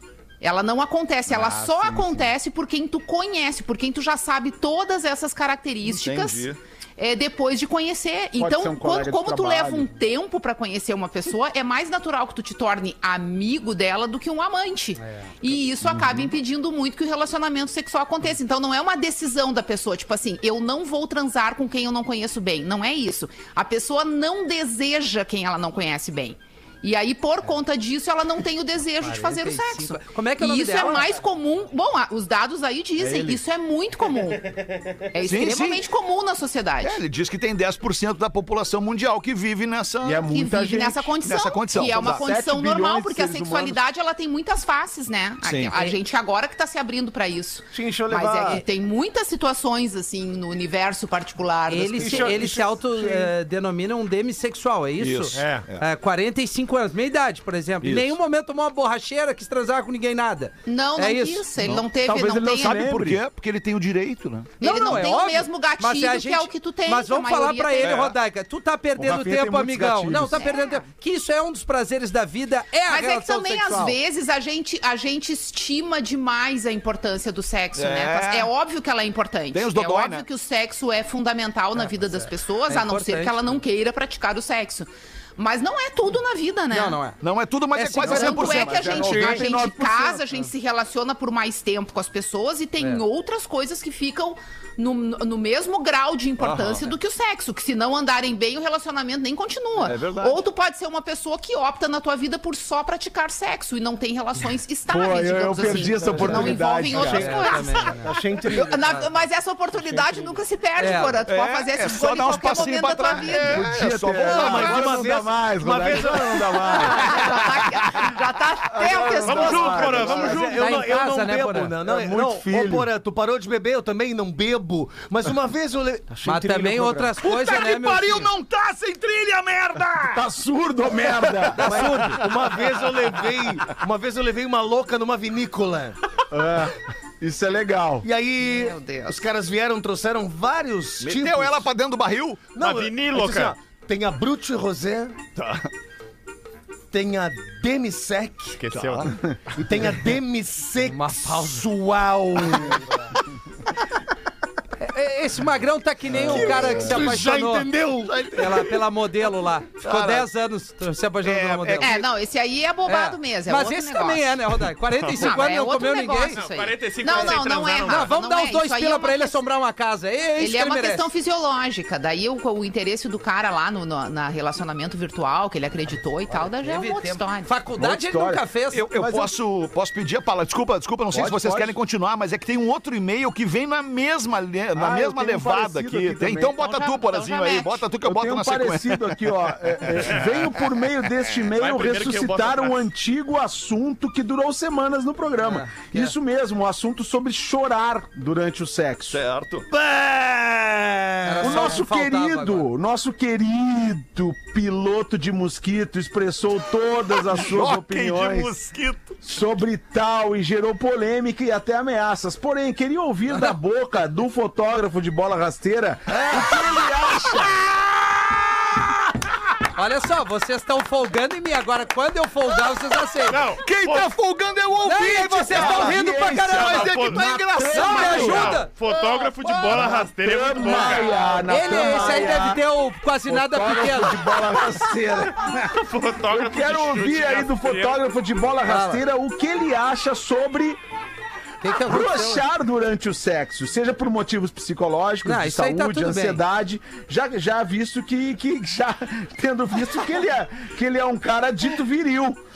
Ela não acontece, Ah, ela só acontece por quem tu conhece, por quem tu já sabe todas essas características. é, depois de conhecer. ser um então, colega quando, de como tu trabalho. leva um tempo pra conhecer uma pessoa, é mais natural que tu te torne amigo dela do que um amante. É, E isso Uhum. acaba impedindo muito que o relacionamento sexual aconteça. Então, não é uma decisão da pessoa, tipo assim, eu não vou transar com quem eu não conheço bem. Não é isso. A pessoa não deseja quem ela não conhece bem. E aí, É. por conta disso, ela não tem o desejo de fazer o 45. sexo. Como é que é o E nome isso dela? é mais comum. Bom, ah, os dados aí dizem, isso é muito comum. É Sim, extremamente comum na sociedade. É, ele diz que tem 10% da população mundial que vive nessa. E é que muita vive gente. nessa condição, Nessa condição, que é uma exato. condição Sete bilhões normal, de porque a seres sexualidade ela tem muitas faces, né? A- Sim. a, gente agora que tá se abrindo pra isso. Sim, deixa eu Mas levar- é que tem muitas situações assim no universo particular. das Ele se, Isso- ele isso- se autodenomina um demissexual, é isso? Isso, é. É, 45 anos, minha idade, por exemplo. Em Isso. nenhum momento tomou uma borracheira, quis transar com ninguém, nada. Não, não é quis. isso. Ele não, teve, Talvez não ele não tem- sabe Sabe por Lembre. quê? Porque ele tem o direito, né? Ele não, é tem o óbvio. mesmo gatilho Mas a que é o que tu tem. Mas que a vamos falar maioria pra tem. ele, Rodaica. Tu tá perdendo Rafinha tem tempo, muitos amigão. gatilhos. Não, tá perdendo tempo. Que isso é um dos prazeres da vida. É a Mas é que relação também, sexual. às vezes, a gente, a gente estima demais a importância do sexo, né? É. É óbvio que ela é importante. Tem os dodói, é óbvio né? que o sexo é fundamental na vida das pessoas, É a não ser importante, que ela não né? queira praticar o sexo. Mas não é tudo na vida, né? Não, não é. Não é tudo, mas é, quase assim, 100%. Tanto é que a gente, a gente 99%. casa, a gente se relaciona por mais tempo com as pessoas e tem outras coisas que ficam no, no mesmo grau de importância do que o sexo. Que se não andarem bem, o relacionamento nem continua. É verdade. Ou tu pode ser uma pessoa que opta na tua vida por só praticar sexo e não tem relações Pô, estáveis, eu, eu digamos assim. perdi essa que não oportunidade. envolvem outras cara. coisas. É, Achei incrível. Eu- na- mas essa oportunidade nunca se perde, né? É, Porã. Tu pode fazer É, esse é só escolha em dar uns qualquer passinhos momento Tá pra da tua trás. vida. É, é só Não, Ah, voltar. mas Agora agora não vocês- dá mais, Ah, uma Rodaica, vez eu- agora não dá mais. Já tá, já tá até o pescoço. Vamos junto, Porã, vamos Mas junto. é- Eu tá não, em eu casa, não né, bebo, Porã? não. não, É muito não. Ô, filho. Porã, tu parou de beber, eu também não bebo. Mas uma vez eu levei. Achei Mas incrível também o programa. outras Puta coisas, né, que meu pariu, filho? não tá sem trilha, merda! Tá surdo, ô merda. Mas uma vez eu levei. Uma vez eu levei uma louca numa vinícola. É, isso é legal. E aí, Meu Deus. os caras vieram, trouxeram vários tipos. Meteu ela pra dentro do barril? Não, Uma eu- viníloca. eu disse assim, ó, tem a Brute Rosé. Tem a Demisec. tá. Esqueceu. E tem a Demissexual. É, Esse magrão tá que nem o cara que se Tu já apaixonou entendeu? pela, pela modelo lá. Ficou Cara, 10 anos se apaixonando é- pela modelo. É, não, esse aí é bobado mesmo. É Mas outro esse negócio. também é, né, Rodai? 45 Ah, mas é anos não outro comeu negócio ninguém. isso aí. 45 não, anos sem não, não transar é não errado. dá. Não, vamos não dar é. os dois Isso aí pila é uma pra ele questão- assombrar uma casa. É isso Ele que é ele uma merece. questão fisiológica. Daí o, o interesse do cara lá no, no na relacionamento virtual, que ele acreditou e tal, daí já é Teve uma outra tempo. história. Faculdade Outra ele nunca história. fez. Eu, eu posso, posso pedir a palavra. Desculpa, desculpa, não sei Pode, se vocês pode. querem continuar, mas é que tem um outro e-mail que vem na mesma, le- na Ah, eu mesma tenho um levada parecido aqui. aqui Tem- também. então bota Então já- tu, Porazinho então já aí. mete. Bota tu que eu, Eu boto tenho um na sequência. parecido aqui, ó. É, é, venho por meio deste e-mail Vai primeiro que eu boto ressuscitar um atrás. antigo assunto que durou semanas no programa. É, é. Isso mesmo, um assunto sobre chorar durante o sexo. Certo. Era O só nosso que é, faltava agora. querido, nosso querido piloto de mosquito expressou todas as suas Jockey de opiniões mosquito. sobre tal e gerou polêmica e até ameaças. Porém, queria ouvir da boca do fotógrafo de bola rasteira Olha só, vocês estão folgando em mim. Agora, quando eu folgar, vocês aceitam. Não, Quem fo- tá folgando é o Não, ouvinte. e aí vocês estão cara. rindo pra Audiência, caramba. Mas é que tá Matando, engraçado. me ajuda. Não, Fotógrafo de Ah, bola rasteira é muito bom, cara. Maia, Natan Ele, esse aí Maia, deve ter o quase nada fotógrafo pequeno. de bola rasteira. Fotógrafo de Quero chute ouvir aí do rasteiro. fotógrafo de bola Fala. rasteira o que ele acha sobre O que, que aconteceu? brochar durante o sexo, seja por motivos psicológicos, Não, de isso aí saúde, tá tudo bem. ansiedade, já, já visto que, que já tendo visto que ele é, que ele é um cara dito viril.